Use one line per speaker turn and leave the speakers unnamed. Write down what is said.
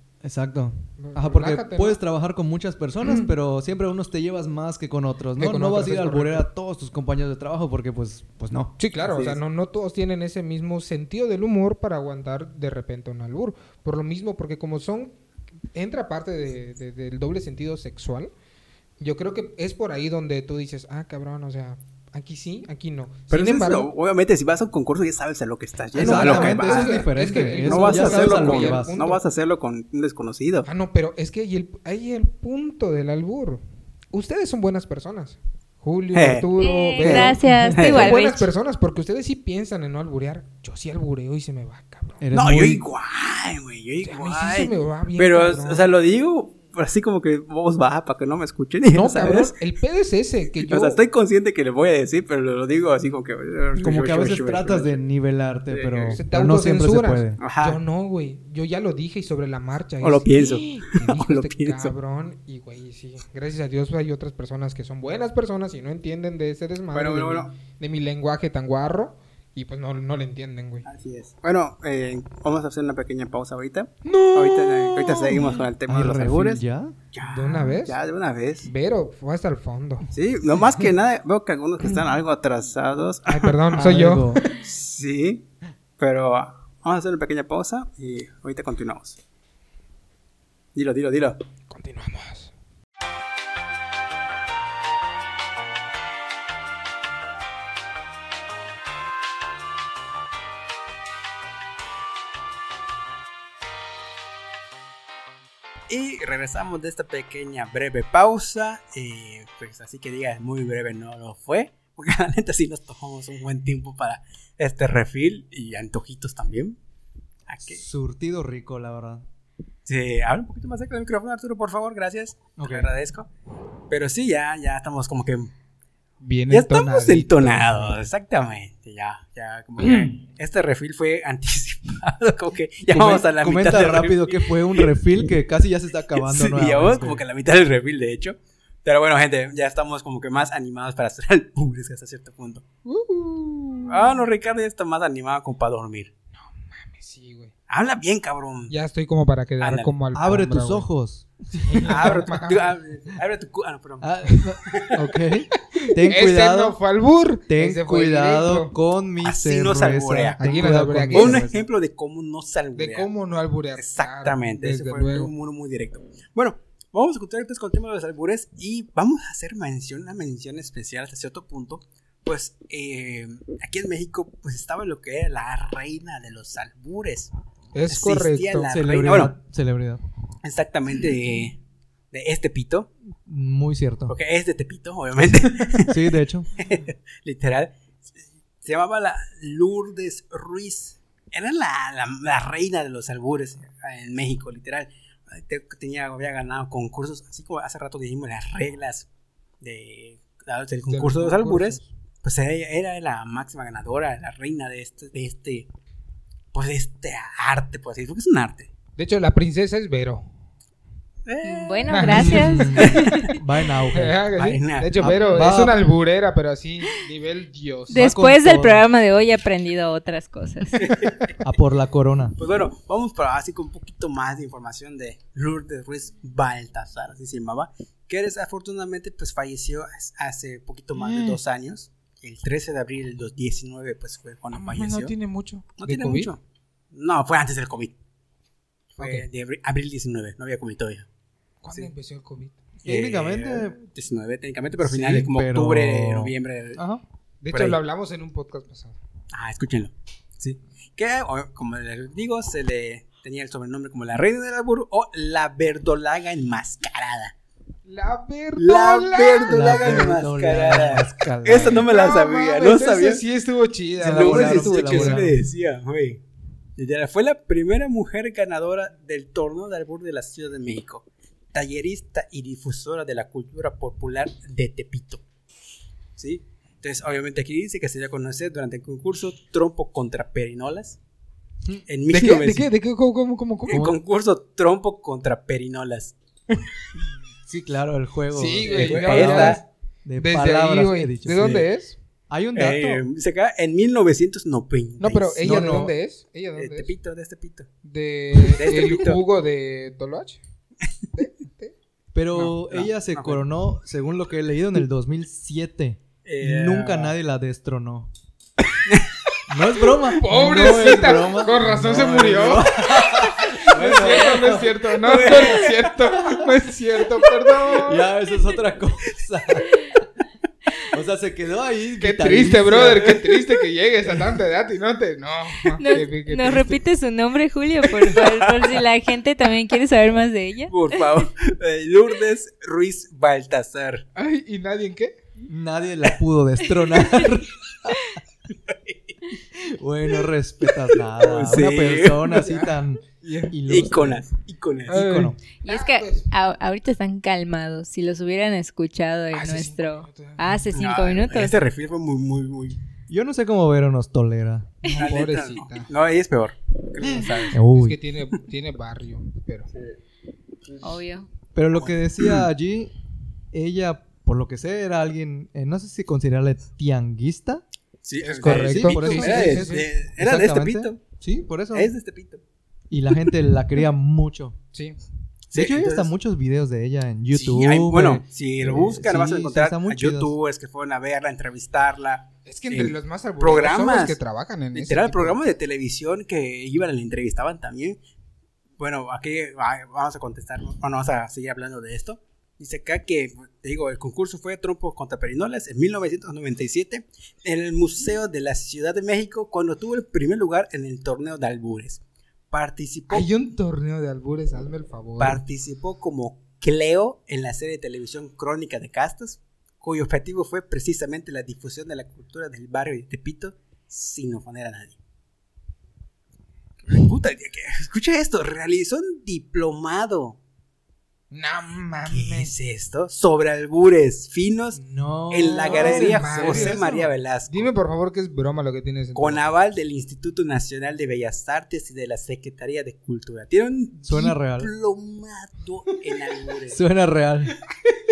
Exacto.
No,
Ajá, porque
Pues relájate, ¿no? Mm.
puedes trabajar con muchas personas, pero siempre a unos te llevas más que con otros,
Que
¿no?
con
no vas
otros,
a ir
es
a alburear
correcto.
a todos tus compañeros de trabajo porque, pues, pues no.
Sí, claro,
Así
o sea,
es.
no, no todos tienen ese mismo sentido del humor para aguantar de repente un albur. Por lo mismo, porque como son, entra parte de- de- del doble sentido sexual, yo creo que es por ahí donde tú dices, ah, cabrón, o sea, aquí sí, aquí no.
Pero
Sin
eso es lo-
embargo,
obviamente, si vas a un concurso, ya sabes a lo que estás
Eso,
yendo, a lo que
exactamente, Ah, eso
vas.
es diferente.
Es que
eso
No vas,
ya
a
sabes
hacerlo
lo que
con,
vas.
no vas a hacerlo con un desconocido.
Ah, no, pero es que ahí el, ahí el punto del albur. Ustedes son buenas personas. Julio,
Eh.
Arturo,
Eh,
Vero.
gracias, tú
Son
igual,
buenas
Rich.
personas porque ustedes sí piensan en no alburear. Yo sí albureo y se me va, cabrón.
Eres
No,
muy-
yo igual, güey, yo
O sea, a mí sí se me
igual.
va bien,
Pero,
cabrón.
o sea, lo digo así como que voz baja para que no me escuchen.
no, cabrón,
¿sabes?
el pedo es ese que yo
O sea, estoy consciente que le voy a decir, pero lo digo así como que...
Como que a veces tratas de nivelarte,
Sí,
pero,
se
te
pero no siempre se
autocensuras.
puede.
Ajá.
Yo no, güey. Yo ya lo dije y sobre la marcha.
O lo
es,
pienso.
"¿Qué dijo
O lo
este
pienso.
cabrón. Y, güey, sí. Gracias a Dios hay otras personas que son buenas personas y no entienden de ese desmadre.
Bueno, bueno,
de, mi, de mi lenguaje tan guarro. Y pues no, no le entienden, güey.
Así es. Bueno, eh, vamos a hacer una pequeña pausa ahorita.
¡No!
Ahorita, eh, ahorita seguimos con el tema
Ay,
de los
refil,
albures.
¿Ya?
Ya,
¿De una vez?
Ya, de una vez.
Vero fue hasta el fondo.
Sí, no más que nada, veo que algunos que están algo atrasados.
Ay, perdón, soy yo.
Algo.
Sí, pero ah, vamos a hacer una pequeña pausa y ahorita continuamos. Dilo, dilo, dilo.
Continuamos.
Y regresamos de esta pequeña breve pausa. Y pues así que diga, muy breve no lo fue. Porque la neta sí nos tomamos un buen tiempo para este refil y antojitos también. ¿A que
Surtido rico, la verdad.
Sí, habla un poquito más cerca del micrófono, Arturo, por favor, gracias.
Ok.
Te agradezco. Pero sí, ya, ya estamos como que.
Bien
Ya estamos entonados, exactamente. Ya, ya, como que este refil fue anticipado, como que ya vamos a la
Comenta
mitad del
rápido
refil.
que fue un refill que casi ya se está acabando.
Sí, ya vamos
nuevamente.
como que a la mitad del refil, de hecho. Pero bueno, gente, ya estamos como que más animados para hacer el público hasta cierto punto. Ah, no, Ricardo ya está más animado como para dormir.
Sí, güey.
Habla bien, cabrón.
Ya estoy como para quedar
Ándale.
como al
Abre tus ojos.
Abre tu, tú- abre, abre tu cu- ah, no, perdón.
Ah, no, ok. Ten
Ese
cuidado.
no fue albur.
Ten
Ese fue
cuidado
directo.
con mi
Así no
cerveza.
salvorea.
Ten
Aquí no
cuidado
salvorea,
con mi
aquí
un
cerveza.
ejemplo de cómo no salvorear.
De cómo no alburear.
Exactamente,
Claro,
ese
Desde
fue
luego.
un muro muy directo. Bueno, vamos a continuar entonces con el tema de los albures y vamos a hacer mención, una mención especial hasta cierto punto. Pues eh, aquí en México pues estaba lo que era la reina de los albures.
Es
Existía
correcto.
la-
Celebridad.
Bueno.
celebridad.
Exactamente de, de este pito,
Muy cierto.
porque es de Tepito, obviamente,
Sí, de hecho.
literal. Se llamaba la Lourdes Ruiz. Era la, la- la reina de los albures en México, literal. Te- Tenía, había ganado concursos, así como hace rato dijimos las reglas de, del
De los
concurso de los albures.
concursos.
pues ella era la máxima ganadora, la reina de este, de este, pues de este arte, por así decirlo, porque es un arte.
De hecho, la princesa es Vero.
Eh,
Bueno, gracias.
Ah. Va en auge.
Vaina.
De hecho,
Ah,
Vero
va.
es una alburera, pero así, nivel Dios.
Después del
todo.
programa de hoy he aprendido otras cosas.
A por la corona.
Pues bueno, vamos para así con un poquito más de información de Lourdes Ruiz Baltasar, así se llamaba, que desafortunadamente pues falleció hace poquito más de
Mm.
dos años. el 13 de abril del 2019, pues fue cuando falleció.
no tiene mucho.
No
¿De
tiene
COVID?
mucho. No, fue antes del COVID. Fue
Ok.
de abri- abril 19, no había COVID todavía.
¿Cuándo
Sí.
empezó el COVID?
Técnicamente-
Eh, 19, técnicamente, pero
Sí,
finales como
pero-
octubre, noviembre.
Ajá.
De
Por
hecho,
ahí.
lo hablamos en un podcast pasado.
Ah, escúchenlo. Sí. Que, o- como les digo, se le tenía el sobrenombre como la reina del albur o la verdolaga enmascarada.
La verdad.
La verdolaga
La
enmascarada.
escalada.
Esa no me la sabía, no sabía.
Esa sí estuvo chida.
Se
la
la
Luego
verdad.
volaron,
ese
se la
chico sí le
volaron.
decía, güey. Literal, Fue la primera mujer ganadora del torneo de albur de la Ciudad de México. Tallerista y difusora de la cultura popular de Tepito. ¿Sí? Entonces, obviamente aquí dice que se dio a conocer durante el concurso Trompo contra Perinolas. En
¿De
México
qué? ¿De qué? ¿De qué? ¿Cómo? ¿Cómo? ¿Cómo?
El
cómo?
concurso Trompo contra Perinolas.
Sí, claro, el juego.
Sí,
de
güey.
Ahí
ya, ya.
está.
De
Desde
palabras
ahí,
que
güey.
he dicho.
¿De dónde es?
Hay un dato.
Eh, se acaba en 1990.
No, pero ella
No,
de
no.
dónde es? ¿Ella de
De
dónde es?
Tepito, de este pito.
De,
este
el
pito.
jugo de Toloach.
pero
no,
ella se
no, güey.
coronó, según lo que he leído, en el 2007.
Eh,
Nunca nadie la destronó. no es broma.
Pobrecita.
No es broma.
Con razón se
No,
murió.
no.
No es cierto, no es cierto, no, no es cierto, no es cierto, perdón.
Ya, eso es otra cosa. O sea, se quedó ahí.
Qué
vitalicia.
triste, brother, qué triste que llegues a tanta edad y no te... No,
¿Nos,
qué- qué- qué triste.
nos repite su nombre, Julio, por, favor, por si la gente también quiere saber más de ella?
Por favor. Eh, Lourdes Ruiz Baltasar.
Ay, ¿y nadie en qué?
Nadie la pudo destronar. bueno, respetas nada.
Sí.
Una persona así tan ilustre.
Iconas, iconas.
Ay,
Ícono.
Y es
Ah,
que
pues.
a- ahorita están calmados. Si los hubieran escuchado en
Ah, Hace
nuestro... Ah.
cinco minutos.
hace cinco
No,
minutos.
Este refil fue muy, muy, muy.
Yo no sé cómo Vero nos tolera.
La neta,
pobrecita.
No, no, ella es peor.
Mm.
Creo que sabes.
Uy.
Es que tiene, tiene barrio, pero...
Obvio.
Pero lo que decía allí, ella, por lo que sé, era alguien, eh, no sé si considerarle tianguista.
Sí,
Es
eh,
correcto,
sí,
por
Pito,
eso
Era,
sí,
de,
sí,
de- era de este
Exactamente.
pito.
Sí, por eso.
Es de este pito.
Y la gente la quería mucho.
Sí.
Sí,
de hecho, hay hasta
entonces-
muchos videos de ella en
Sí,
YouTube.
hay- bueno,
eh,
si lo
eh,
buscan,
sí,
vas a
sí,
encontrar
está muy
a
chido.
youtubers que fueron a verla, a entrevistarla.
Es que entre
Eh,
los más arboritos
programas.
son los que trabajan en ese
Literal,
tipo.
programas de televisión que iban y la entrevistaban también. Bueno, aquí va- vamos a contestar, bueno, vamos a seguir hablando de esto. Dice acá que, te digo, el concurso fue Trompo contra Perinolas en 1997 en el Museo de la Ciudad de México cuando tuvo el primer lugar en el torneo de albures. Participó,
Hay un torneo de albures, hazme el favor.
participó como Cleo en la serie de televisión Crónica de Castas, cuyo objetivo fue precisamente la difusión de la cultura del barrio de Tepito sin ofender a nadie. Puta, que- que- escucha esto, realizó un diplomado.
No
¿Qué
mames.
es esto? Sobre albures finos
No.
en la galería
madre.
José
Eso.
María Velasco.
Dime por favor que es broma lo que tienes en tu
Con
boca.
aval del Instituto Nacional de Bellas Artes y de la Secretaría de Cultura. Tiene un
Suena real.
diplomado en albures.
Suena real.